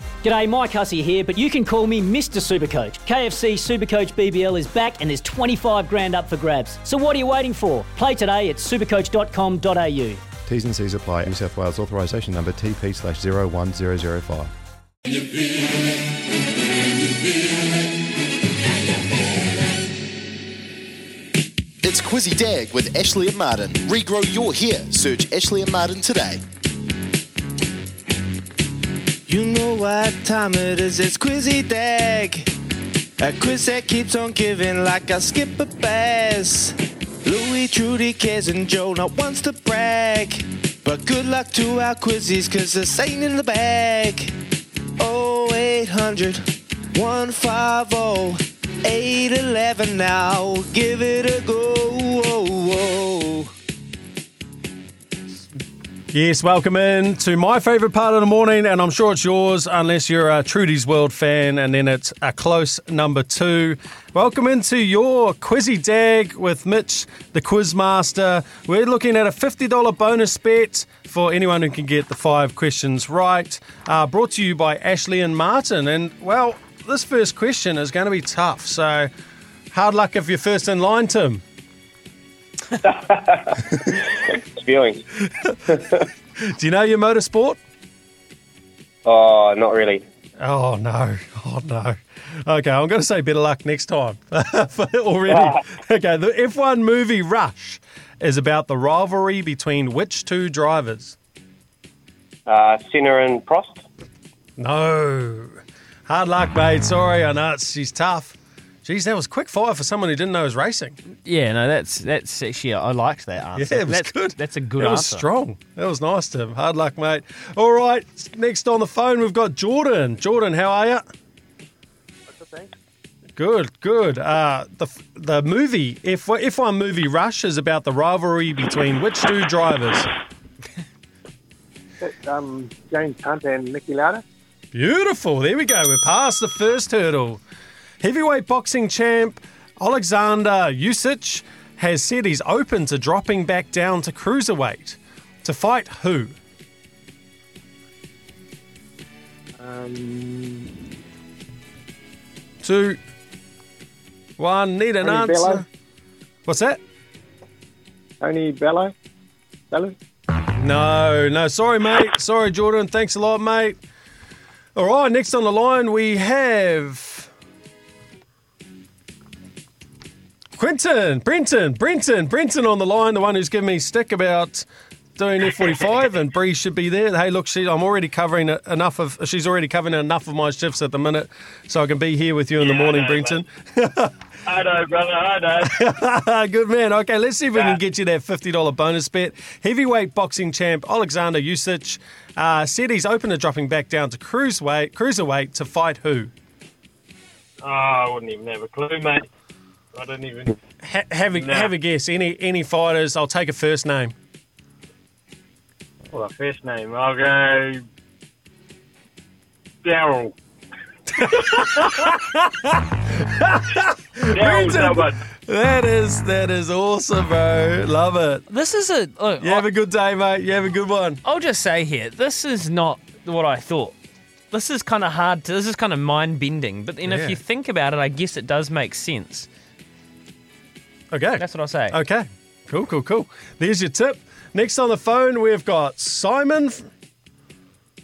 G'day, Mike Hussey here, but you can call me Mr. Supercoach. KFC Supercoach BBL is back and there's 25 grand up for grabs. So what are you waiting for? Play today at supercoach.com.au. T's and C's apply. New South Wales authorisation number TP slash 01005. It's Quizzy Dag with Ashley and Martin. Regrow your hair. Search Ashley and Martin today. You know what time it is, it's Quizzy Dag. A quiz that keeps on giving like I skip a pass. Louis, Trudy, Kez, and Joe not wants to brag. But good luck to our quizzies, cause this ain't in the bag. Oh, 0800 150 811 oh, now. Give it a go. Yes, welcome in to my favourite part of the morning, and I'm sure it's yours, unless you're a Trudy's World fan, and then it's a close number two. Welcome into your Quizzy Dag with Mitch, the Quizmaster. We're looking at a $50 bonus bet for anyone who can get the five questions right. Uh, brought to you by Ashley and Martin, and well, this first question is going to be tough, so hard luck if you're first in line, Tim. feeling. Do you know your motorsport? Oh, not really. Oh no! Oh no! Okay, I'm going to say better luck next time. Already. Okay, the F1 movie Rush is about the rivalry between which two drivers? Uh, Sinner and Prost. No. Hard luck, mate. Sorry, I know it's, she's tough. Geez, that was quick fire for someone who didn't know his racing. Yeah, no, that's that's actually I liked that answer. Yeah, it was that's, good. That's a good That was answer. strong. That was nice, Tim. Hard luck, mate. All right, next on the phone we've got Jordan. Jordan, how are you? Good, good. Uh, the the movie F F1 movie Rush is about the rivalry between which two drivers? um, James Hunt and Nicky Lauda. Beautiful. There we go. We're past the first hurdle. Heavyweight boxing champ Alexander Usyk has said he's open to dropping back down to cruiserweight to fight who? Um, Two, one. Need an Tony answer. Bello. What's that? Tony Bello. Bello. No, no. Sorry, mate. Sorry, Jordan. Thanks a lot, mate. All right. Next on the line, we have Quentin, Brenton, Brenton, Brenton on the line. The one who's given me stick about doing F45, and Bree should be there. Hey, look, she, I'm already covering enough of. She's already covering enough of my shifts at the minute, so I can be here with you in the morning, Brenton. I know, brother. I know. Ah, Good man. Okay, let's see if we can get you that $50 bonus bet. Heavyweight boxing champ Alexander Usyk uh, said he's open to dropping back down to cruiserweight, cruiserweight to fight who? oh, I wouldn't even have a clue, mate. I don't even. Ha- have, a, Nah. have a guess. Any any fighters? I'll take a first name. Well, the first name. I'll go. Daryl. Daryl someone. That is that is awesome, bro. Love it. This is a look. You have a good day, mate. You have a good one. I'll just say here, this is not what I thought. This is kind of hard. To, this is kind of mind bending. But then, Yeah. if you think about it, I guess it does make sense. Okay. That's what I'll say. Okay. Cool, cool, cool. There's your tip. Next on the phone, we've got Simon. How